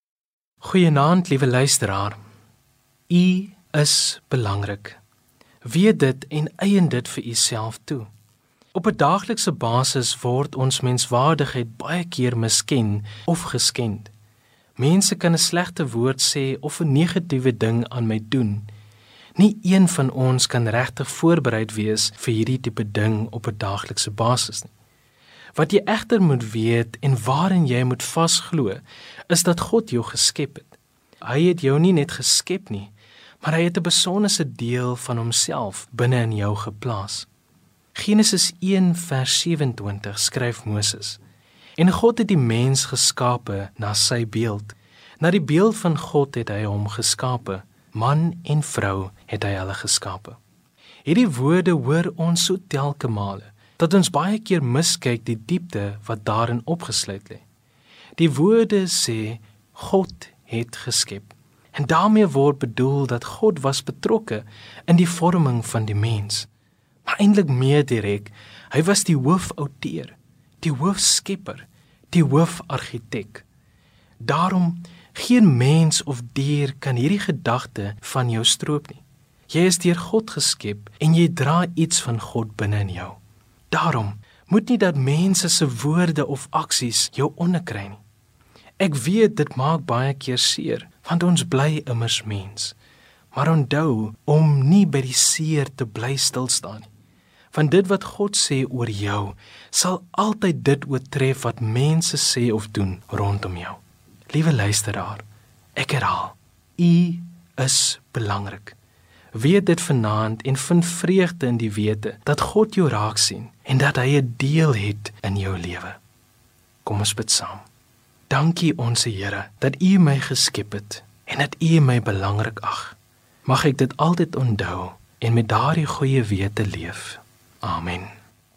Goeienaand, liewe luisteraar. U is belangrik. Weet dit en eien dit vir uself toe. Op 'n daaglikse basis word ons menswaardigheid baie keer misken of geskend. Mense kan 'n slegte woord sê of 'n negatiewe ding aan my doen. Nie een van ons kan regtig voorbereid wees vir hierdie tipe ding op 'n daaglikse basis nie. Wat jy egter moet weet en waarin jy moet vasglo, is dat God jou geskep het. Hy het jou nie net geskep nie, maar hy het 'n besondere deel van homself binne in jou geplaas. Genesis 1 vers 27 skryf Moses: En God het die mens geskape na sy beeld. Na die beeld van God het hy hom geskape. Man en vrou het hy hulle geskape. Hierdie woorde hoor ons so telke male dat ons baie keer miskyk die diepte wat daarin opgesluit lê. Die woorde sê God het geskep. En daarmee word bedoel dat God was betrokke in die vorming van die mens. Maar eintlik meer direk, hy was die hoofouteur die hoofskepper, die hoofargitek. Daarom geen mens of dier kan hierdie gedagte van jou stroop nie. Jy is deur God geskep en jy dra iets van God binne in jou. Daarom moet nie dat mense se woorde of aksies jou onderkry nie. Ek weet dit maak baie keer seer want ons bly immers mens. Maar onthou om nie by die seer te bly stil staan nie van dit wat God sê oor jou sal altyd dit oortref wat mense sê of doen rondom jou. Liewe luisteraar, ek herhaal, u is belangrik. Weet dit vanaand en vind vreugde in die wete dat God jou raak sien en dat hy 'n deel het in jou lewe. Kom ons bid saam. Dankie onsse Here dat U my geskep het en dat U my belangrik ag. Mag ek dit altyd onthou en met daardie goeie wete leef. Amen.